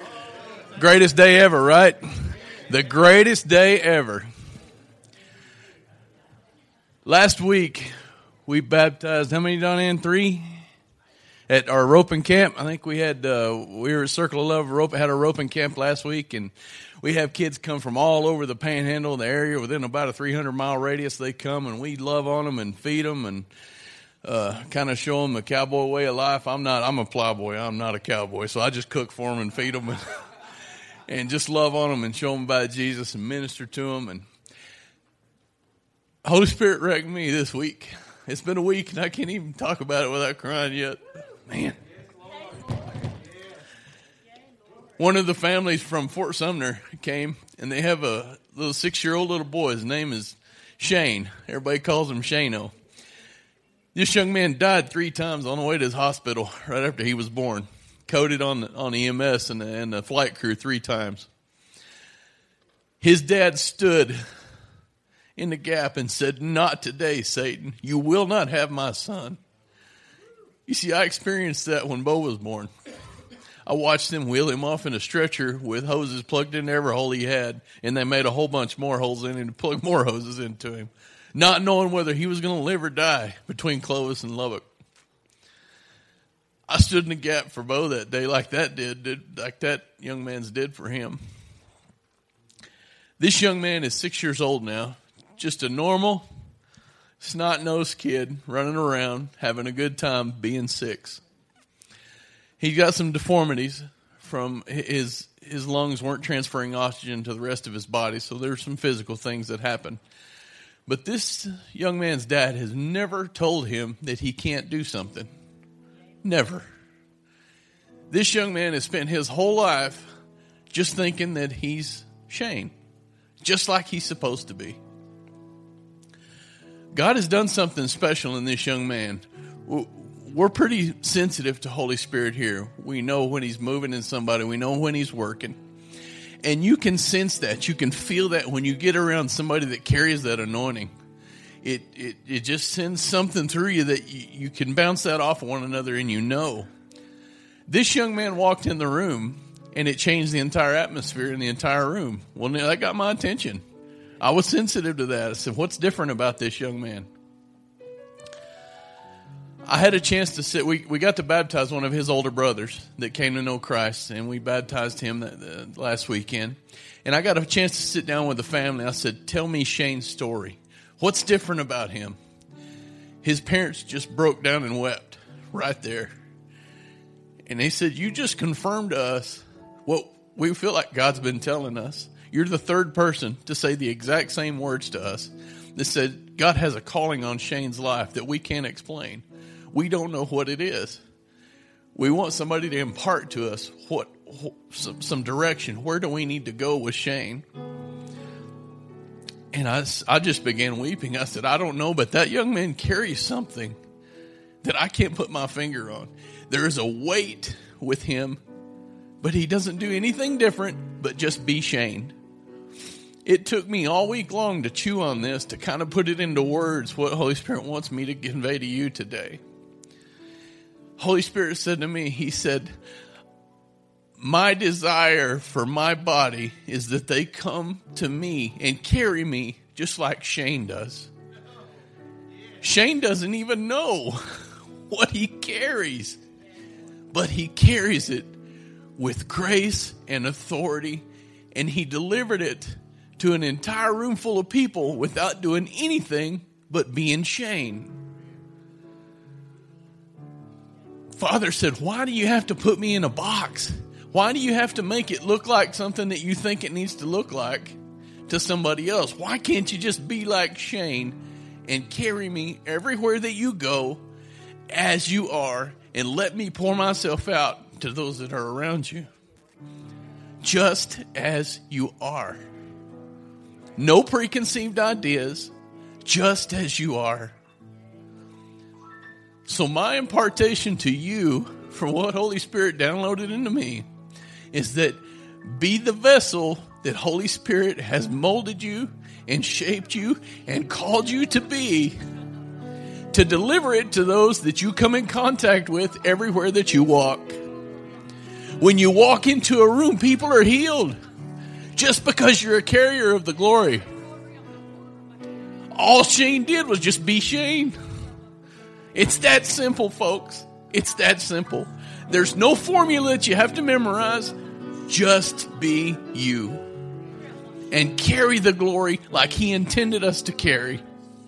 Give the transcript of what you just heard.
Greatest day ever, right? The greatest day ever. Last week, we baptized, how many done in? Three? At our roping camp. I think we had, uh, we were at Circle of Love, rope, had a roping camp last week, and we have kids come from all over the panhandle, the area within about a 300 mile radius. They come and we love on them and feed them and uh, kind of show them the cowboy way of life. I'm not, I'm a plowboy. I'm not a cowboy. So I just cook for them and feed them and, and just love on them and show them about Jesus and minister to them. And Holy Spirit wrecked me this week. It's been a week and I can't even talk about it without crying yet. Man. One of the families from Fort Sumner came and they have a little six year old little boy. His name is Shane. Everybody calls him Shano. This young man died three times on the way to his hospital right after he was born. Coded on on EMS and, and the flight crew three times. His dad stood in the gap and said, Not today, Satan. You will not have my son. You see, I experienced that when Bo was born. I watched them wheel him off in a stretcher with hoses plugged in every hole he had, and they made a whole bunch more holes in him to plug more hoses into him not knowing whether he was going to live or die between Clovis and Lubbock. I stood in the gap for Bo that day, like that did, did like that young man's did for him. This young man is six years old now, just a normal, snot nosed kid running around, having a good time being six. He's got some deformities from his his lungs weren't transferring oxygen to the rest of his body, so there's some physical things that happen. But this young man's dad has never told him that he can't do something. Never. This young man has spent his whole life just thinking that he's Shane, just like he's supposed to be. God has done something special in this young man. We're pretty sensitive to Holy Spirit here. We know when he's moving in somebody, we know when he's working and you can sense that. You can feel that when you get around somebody that carries that anointing. It, it, it just sends something through you that you, you can bounce that off of one another and you know. This young man walked in the room and it changed the entire atmosphere in the entire room. Well, that got my attention. I was sensitive to that. I said, What's different about this young man? I had a chance to sit. We, we got to baptize one of his older brothers that came to know Christ, and we baptized him last weekend. And I got a chance to sit down with the family. I said, Tell me Shane's story. What's different about him? His parents just broke down and wept right there. And they said, You just confirmed to us what we feel like God's been telling us. You're the third person to say the exact same words to us that said, God has a calling on Shane's life that we can't explain we don't know what it is. We want somebody to impart to us what some, some direction. Where do we need to go with Shane? And I, I just began weeping. I said, I don't know, but that young man carries something that I can't put my finger on. There is a weight with him, but he doesn't do anything different but just be Shane. It took me all week long to chew on this, to kind of put it into words what Holy Spirit wants me to convey to you today. Holy Spirit said to me, He said, My desire for my body is that they come to me and carry me just like Shane does. Shane doesn't even know what he carries, but he carries it with grace and authority, and he delivered it to an entire room full of people without doing anything but being Shane. Father said, Why do you have to put me in a box? Why do you have to make it look like something that you think it needs to look like to somebody else? Why can't you just be like Shane and carry me everywhere that you go as you are and let me pour myself out to those that are around you? Just as you are. No preconceived ideas, just as you are. So, my impartation to you from what Holy Spirit downloaded into me is that be the vessel that Holy Spirit has molded you and shaped you and called you to be. to deliver it to those that you come in contact with everywhere that you walk. When you walk into a room, people are healed just because you're a carrier of the glory. All Shane did was just be Shane. It's that simple, folks. It's that simple. There's no formula that you have to memorize. Just be you. And carry the glory like He intended us to carry